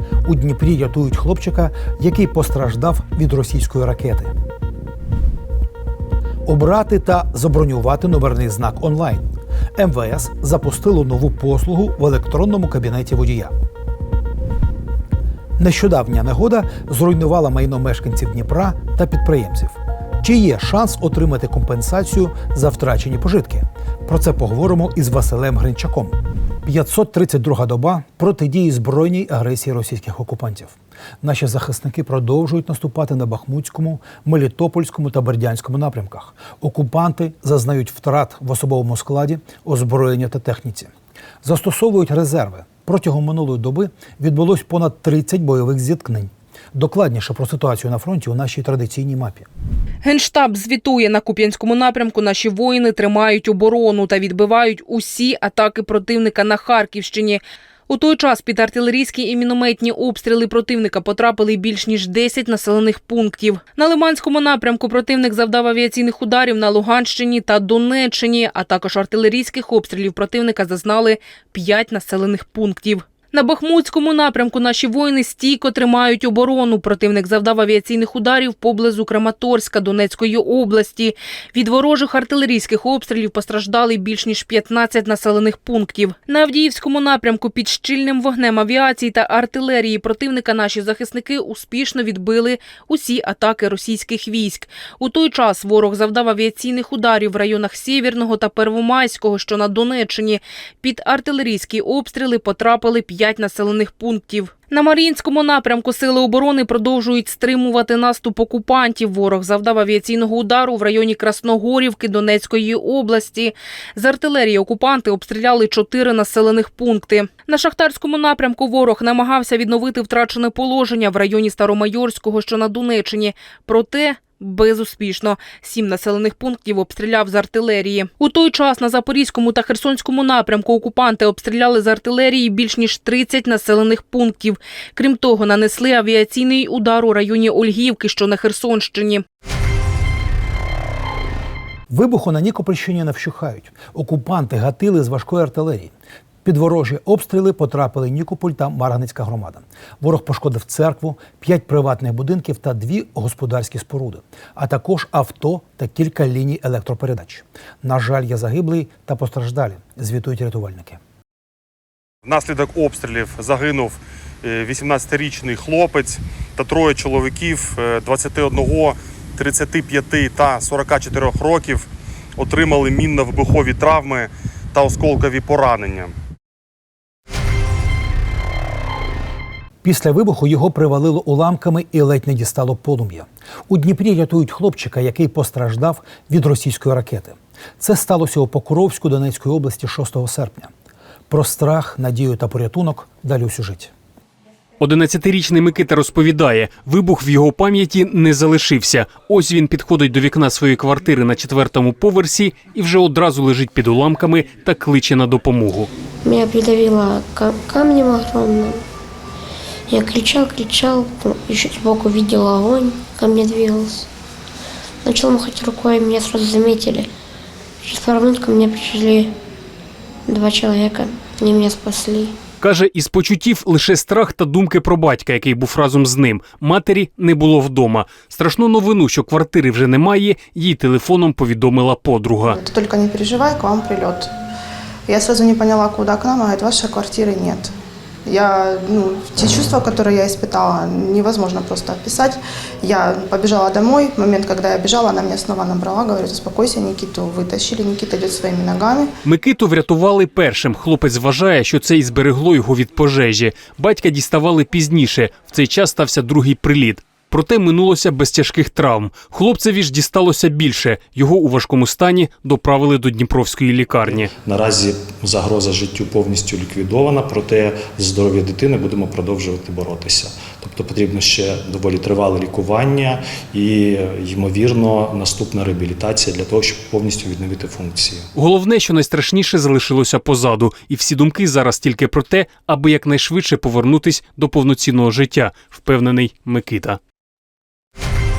У Дніпрі рятують хлопчика, який постраждав від російської ракети. Обрати та забронювати номерний знак онлайн. МВС запустило нову послугу в електронному кабінеті водія. Нещодавня негода зруйнувала майно мешканців Дніпра та підприємців. Чи є шанс отримати компенсацію за втрачені пожитки? Про це поговоримо із Василем Гринчаком. 532 доба протидії збройній агресії російських окупантів. Наші захисники продовжують наступати на Бахмутському, Мелітопольському та Бердянському напрямках. Окупанти зазнають втрат в особовому складі, озброєння та техніці. Застосовують резерви. Протягом минулої доби відбулось понад 30 бойових зіткнень. Докладніше про ситуацію на фронті у нашій традиційній мапі. Генштаб звітує на Куп'янському напрямку. Наші воїни тримають оборону та відбивають усі атаки противника на Харківщині. У той час під артилерійські і мінометні обстріли противника потрапили більш ніж 10 населених пунктів. На Лиманському напрямку противник завдав авіаційних ударів на Луганщині та Донеччині, а також артилерійських обстрілів противника зазнали 5 населених пунктів. На Бахмутському напрямку наші воїни стійко тримають оборону. Противник завдав авіаційних ударів поблизу Краматорська Донецької області. Від ворожих артилерійських обстрілів постраждали більш ніж 15 населених пунктів. На Авдіївському напрямку під щільним вогнем авіації та артилерії противника наші захисники успішно відбили усі атаки російських військ. У той час ворог завдав авіаційних ударів в районах Сєвєрного та Первомайського, що на Донеччині. Під артилерійські обстріли потрапили 5 населених пунктів. На Мар'їнському напрямку сили оборони продовжують стримувати наступ окупантів. Ворог завдав авіаційного удару в районі Красногорівки Донецької області. З артилерії окупанти обстріляли чотири населених пункти. На шахтарському напрямку ворог намагався відновити втрачене положення в районі Старомайорського, що на Донеччині. Проте Безуспішно сім населених пунктів обстріляв з артилерії. У той час на Запорізькому та Херсонському напрямку окупанти обстріляли з артилерії більш ніж 30 населених пунктів. Крім того, нанесли авіаційний удар у районі Ольгівки, що на Херсонщині. Вибуху на Нікопольщині не вщухають. Окупанти гатили з важкої артилерії. Під ворожі обстріли потрапили Нікополь та Марганицька громада. Ворог пошкодив церкву, п'ять приватних будинків та дві господарські споруди, а також авто та кілька ліній електропередач. На жаль, є загиблий та постраждалі, звітують рятувальники. Внаслідок обстрілів загинув е, 18-річний хлопець та троє чоловіків е, 21, 35 та 44 років отримали мінно-вибухові травми та осколкові поранення. Після вибуху його привалило уламками і ледь не дістало полум'я. У Дніпрі рятують хлопчика, який постраждав від російської ракети. Це сталося у Покровську Донецької області 6 серпня. Про страх, надію та порятунок далі у сюжеті. 11-річний Микита розповідає, вибух в його пам'яті не залишився. Ось він підходить до вікна своєї квартири на четвертому поверсі і вже одразу лежить під уламками та кличе на допомогу. Меня придавило ка- камнем огромным. Я кричал, кричал, еще сбоку видел огонь, ко мне двигался. Начал махать рукой, меня сразу заметили. Через пару минут ко мне пришли два человека, они меня спасли. Каже, із почуттів лише страх та думки про батька, який був разом з ним. Матері не було вдома. Страшну новину, що квартири вже немає, їй телефоном повідомила подруга. Ты только не переживай, к вам прилет. Я сразу не поняла, куда к нам, она говорит, вашей квартиры нет. Я, ну, те чувства, которые я испытала, невозможно просто описать. Я побежала домой. В момент, когда я бежала, она меня снова набрала, говорит, успокойся, Нікіту витащили, Нікіта йде своїми ногами. Микиту врятували першим. Хлопець вважає, що це і зберегло його від пожежі. Батька діставали пізніше. В цей час стався другий приліт. Проте минулося без тяжких травм. Хлопцеві ж дісталося більше. Його у важкому стані доправили до Дніпровської лікарні. Наразі загроза життю повністю ліквідована, проте здоров'я дитини будемо продовжувати боротися. Тобто потрібно ще доволі тривале лікування і, ймовірно, наступна реабілітація для того, щоб повністю відновити функції. Головне, що найстрашніше залишилося позаду, і всі думки зараз тільки про те, аби якнайшвидше повернутись до повноцінного життя, впевнений Микита.